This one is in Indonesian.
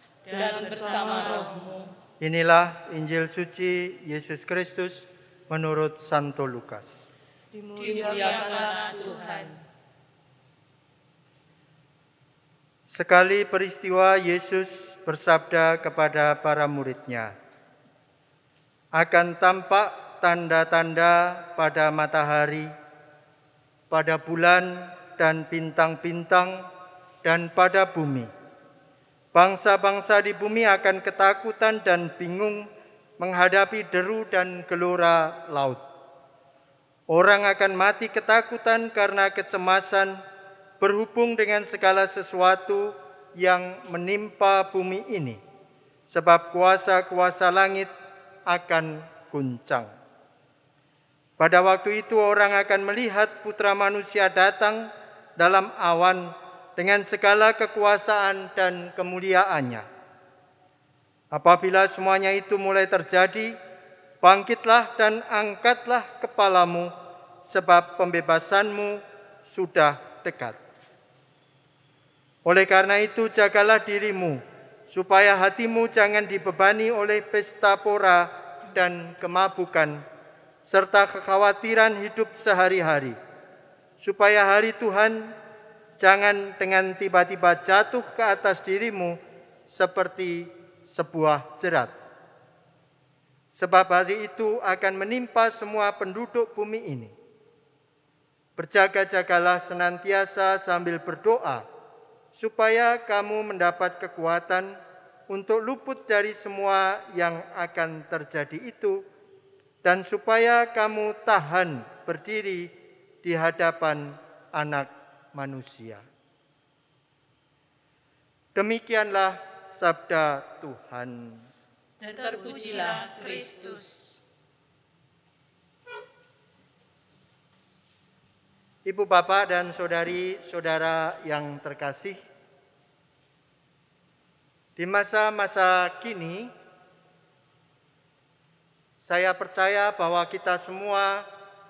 dan bersama rohmu. Inilah Injil suci Yesus Kristus menurut Santo Lukas. Dimuliakanlah Tuhan. Sekali peristiwa Yesus bersabda kepada para muridnya, akan tampak tanda-tanda pada matahari, pada bulan dan bintang-bintang, dan pada bumi. Bangsa-bangsa di bumi akan ketakutan dan bingung menghadapi deru dan gelora laut. Orang akan mati ketakutan karena kecemasan berhubung dengan segala sesuatu yang menimpa bumi ini, sebab kuasa-kuasa langit akan guncang. Pada waktu itu, orang akan melihat Putra Manusia datang dalam awan dengan segala kekuasaan dan kemuliaannya. Apabila semuanya itu mulai terjadi, bangkitlah dan angkatlah kepalamu, sebab pembebasanmu sudah dekat. Oleh karena itu, jagalah dirimu, supaya hatimu jangan dibebani oleh pesta pora dan kemabukan, serta kekhawatiran hidup sehari-hari, supaya hari Tuhan jangan dengan tiba-tiba jatuh ke atas dirimu seperti sebuah jerat. Sebab hari itu akan menimpa semua penduduk bumi ini. Berjaga-jagalah senantiasa sambil berdoa, supaya kamu mendapat kekuatan untuk luput dari semua yang akan terjadi itu, dan supaya kamu tahan berdiri di hadapan Anak Manusia. Demikianlah sabda Tuhan. Dan terpujilah Kristus. Ibu bapak dan saudari-saudara yang terkasih, di masa-masa kini, saya percaya bahwa kita semua